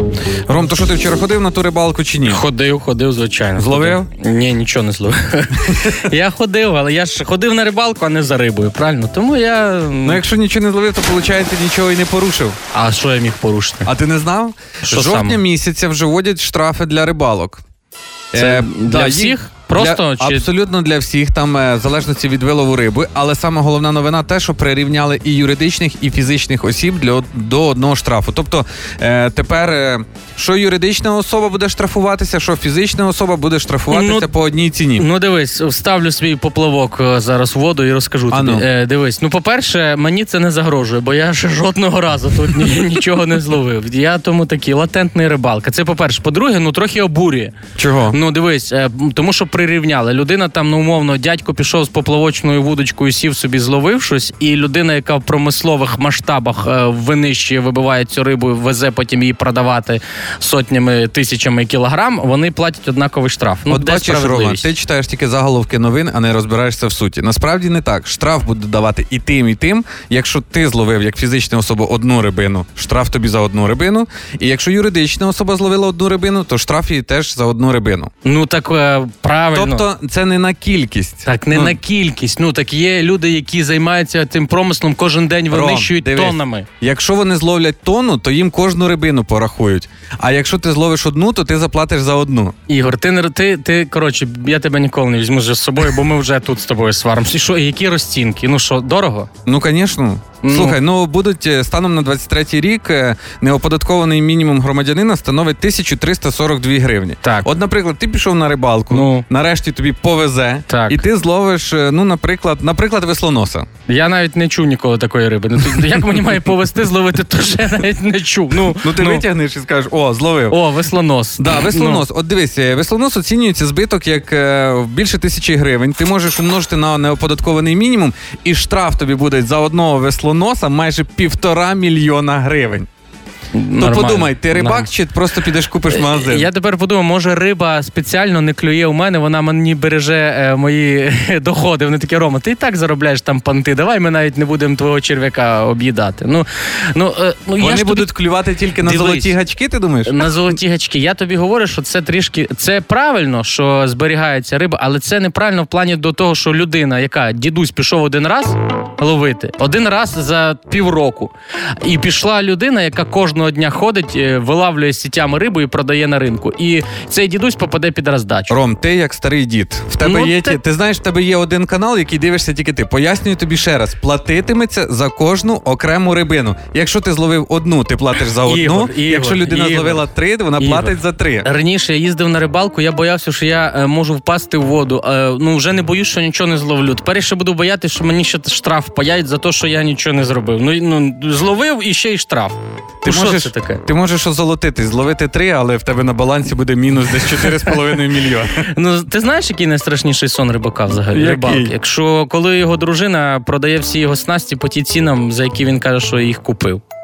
Ром, то що ти вчора ходив на ту рибалку чи ні? Ходив, ходив, звичайно. Зловив? Ходив. Ні, нічого не зловив. я ходив, але я ж ходив на рибалку, а не за рибою, правильно? Тому я. м, Ну, якщо нічого не зловив, то виходить, нічого і не порушив. А що я міг порушити? А ти не знав? Що Жовтня саме? місяця вже вводять штрафи для рибалок. Е, Це для їх- всіх? Просто для, чи- абсолютно для всіх, там е, в залежності від вилову риби. Але саме головна новина те, що прирівняли і юридичних, і фізичних осіб для од- до одного штрафу. Тобто е, тепер е, що юридична особа буде штрафуватися, що фізична особа буде штрафуватися Ну, по одній ціні. Ну дивись, вставлю свій поплавок е, зараз в воду і розкажу А тобі. ну. Е, дивись, ну по-перше, мені це не загрожує, бо я ще жодного разу тут ні- нічого не зловив. Я тому такий латентний рибалка. Це по-перше. По-друге, ну трохи обурює. Чого? Ну дивись, е, м, тому що прирівняли. Людина там, ну умовно, дядько пішов з поплавочною вудочкою, сів собі, зловив щось, і людина, яка в промислових масштабах е, винищує, вибиває цю рибу, везе потім її продавати сотнями тисячами кілограм, вони платять однаковий штраф. Ну, От де бачиш, Рома, справедливість? ти читаєш тільки заголовки новин, а не розбираєшся в суті. Насправді не так. Штраф буде давати і тим, і тим. Якщо ти зловив як фізична особа одну рибину, штраф тобі за одну рибину. І якщо юридична особа зловила одну рибину, то штраф їй теж за одну рибину. Ну так е, правильно. Тобто це не на кількість. Так, не Ну, на кількість. Ну так є люди, які займаються цим промислом, кожен день Ром, винищують дивись. тоннами. Якщо вони зловлять тонну, то їм кожну рибину порахують. А якщо ти зловиш одну, то ти заплатиш за одну. Ігор, ти не ти, ти коротше, я тебе ніколи не візьму вже з собою, бо ми вже тут з тобою сваримося. І що, і які розцінки? Ну що, дорого? Ну, звісно. Ну. Слухай, ну будуть е, станом на 23-й рік е, неоподаткований мінімум громадянина становить 1342 гривні. Так. От, наприклад, ти пішов на рибалку, Ну. нарешті тобі повезе, Так. і ти зловиш, е, ну, наприклад, наприклад, веслоноса. Я навіть не чув ніколи такої риби. Ну, тут, як мені має повести зловити, то ж я навіть не чув. Ну, Ну ти витягнеш і скажеш, о, зловив. О, веслонос. Ну, Да, веслонос. От дивись, е, веслонос оцінюється збиток як е, в більше тисячі гривень. Ти можеш умножити на неоподаткований мінімум, і штраф тобі буде за одного веслоноса майже півтора мільйона гривень. Ну, Ну нормально. подумай, ти рибак Нормально. Е, чи просто підеш купиш в магазин? Я тепер подумав, може риба спеціально не клює у мене, вона мені береже е, мої доходи. Вони такі, Рома, ти і так заробляєш там панти, давай ми навіть не будемо твого черв'яка об'їдати. Ну, ну, е, ну я Вони ж будуть клювати тільки на Дивись. Е, ну. золоті гачки, ти думаєш? тобі на золоті гачки. Я тобі говорю, що це трішки це правильно, що зберігається риба, але це неправильно в плані до того, що людина, яка дідусь пішов один раз ловити, один раз за півроку. І пішла людина, яка кожного дня ходить, е, вилавлює сітями рибу і продає на ринку. І цей дідусь попаде під роздачу. Ром, ти як старий дід. В тебе Ну, є ти- ті- ти знаєш, в тебе є один канал, який дивишся тільки ти. Пояснюю тобі ще раз: платитиметься за кожну окрему рибину. Якщо ти зловив одну, ти платиш за одну. Ігор, Ігор, Якщо людина Ігор. зловила три, вона Ігор. платить за три. Раніше я їздив на рибалку, я боявся, що я е, можу впасти в воду. Е, ну вже не боюсь, що нічого не зловлю. Тепер я ще буду боятися, що мені ще штраф паяють за те, що я нічого не зробив. Ну, і- ну зловив і ще й штраф. Ти ну, що можеш- це таке? Ти можеш озолотитись, зловити три, але в тебе на балансі буде мінус десь 4,5 мільйона. Ну ти знаєш, який найстрашніший сон рибака взагалі? Який? Рибалки. Якщо коли його дружина продає всі його снасті по ті цінам, за які він каже, що їх купив.